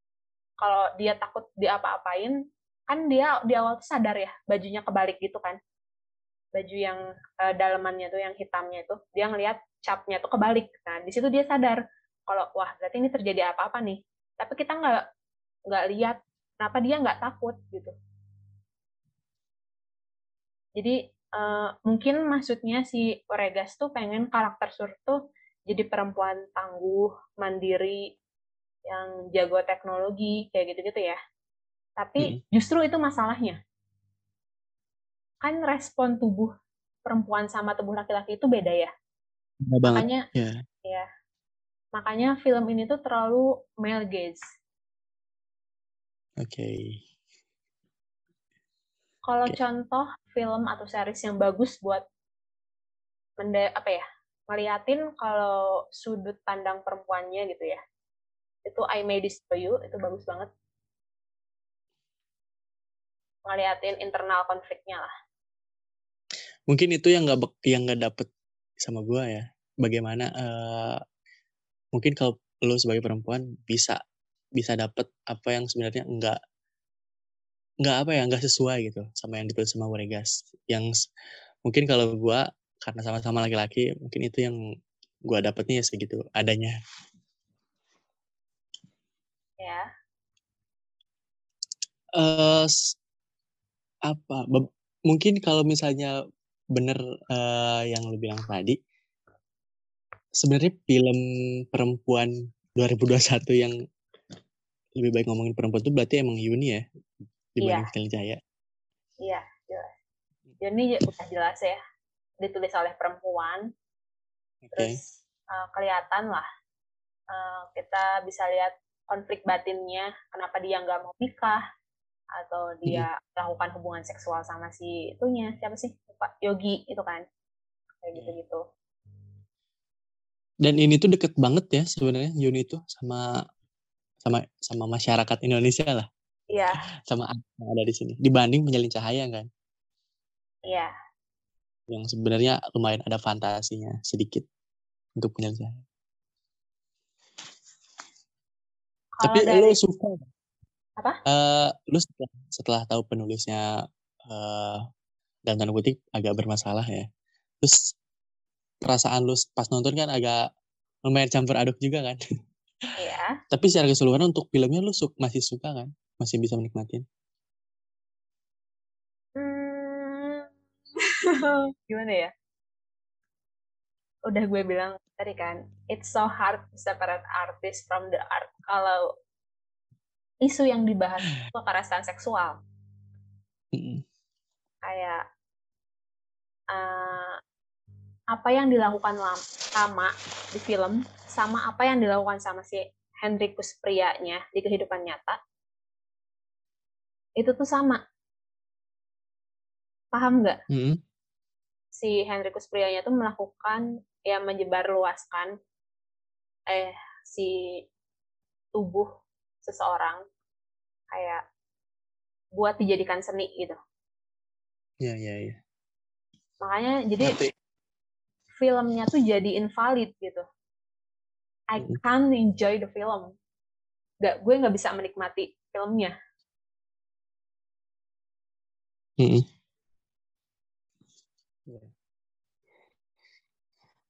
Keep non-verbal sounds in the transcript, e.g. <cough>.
Kalau dia takut diapa-apain kan dia di awal tuh sadar ya bajunya kebalik gitu kan. Baju yang uh, dalemannya tuh yang hitamnya itu dia ngelihat capnya tuh kebalik. Nah di situ dia sadar kalau wah berarti ini terjadi apa-apa nih. Tapi kita nggak nggak lihat kenapa dia nggak takut gitu. Jadi uh, mungkin maksudnya si Oregas tuh pengen karakter Sur tuh jadi perempuan tangguh, mandiri, yang jago teknologi, kayak gitu-gitu ya. Tapi hmm. justru itu masalahnya. Kan respon tubuh perempuan sama tubuh laki-laki itu beda ya. Beda makanya, yeah. ya. Makanya film ini tuh terlalu male gaze. Oke. Okay. Kalau okay. contoh film atau series yang bagus buat mende apa ya ngeliatin kalau sudut pandang perempuannya gitu ya itu I Made This For You itu bagus banget. Ngeliatin internal konfliknya lah. Mungkin itu yang nggak yang nggak dapet sama gue ya. Bagaimana uh, mungkin kalau lo sebagai perempuan bisa bisa dapet apa yang sebenarnya enggak nggak apa ya nggak sesuai gitu sama yang ditulis sama Weregas yang mungkin kalau gue karena sama-sama laki-laki mungkin itu yang gue dapetnya ya segitu adanya. Ya. Uh, apa mungkin kalau misalnya bener uh, yang lu bilang tadi sebenarnya film perempuan 2021 yang lebih baik ngomongin perempuan itu berarti emang Yuni ya dibanding iya. Jaya. Iya, jelas. Yuni udah jelas ya ditulis oleh perempuan okay. terus uh, kelihatan lah uh, kita bisa lihat konflik batinnya kenapa dia nggak mau nikah atau dia hmm. melakukan hubungan seksual sama si itunya siapa sih Pak Yogi itu kan kayak gitu gitu dan ini tuh deket banget ya sebenarnya Yuni itu sama sama sama masyarakat Indonesia lah iya sama yang ada di sini dibanding penyalin cahaya kan iya yang sebenarnya lumayan ada fantasinya sedikit untuk penyelesaian. Tapi dari... lu suka apa? Uh, lu setelah, setelah tahu penulisnya uh, dan tanda kutip agak bermasalah ya. Terus perasaan lu pas nonton kan agak lumayan campur aduk juga kan? Iya. <laughs> Tapi secara keseluruhan untuk filmnya lu su masih suka kan? Masih bisa menikmatin? <laughs> gimana ya? Udah gue bilang tadi kan it's so hard to separate artist from the art. Kalau isu yang dibahas itu <sighs> kekerasan seksual. Kayak uh, apa yang dilakukan lama di film sama apa yang dilakukan sama si Hendrikus prianya di kehidupan nyata itu tuh sama paham nggak mm -hmm. si Hendrikus prianya tuh melakukan ya menyebar luaskan eh si tubuh seseorang kayak buat dijadikan seni gitu. Iya, iya, iya. Makanya jadi Nanti. filmnya tuh jadi invalid gitu. I can't enjoy the film. Gak, gue nggak bisa menikmati filmnya. Mm -hmm.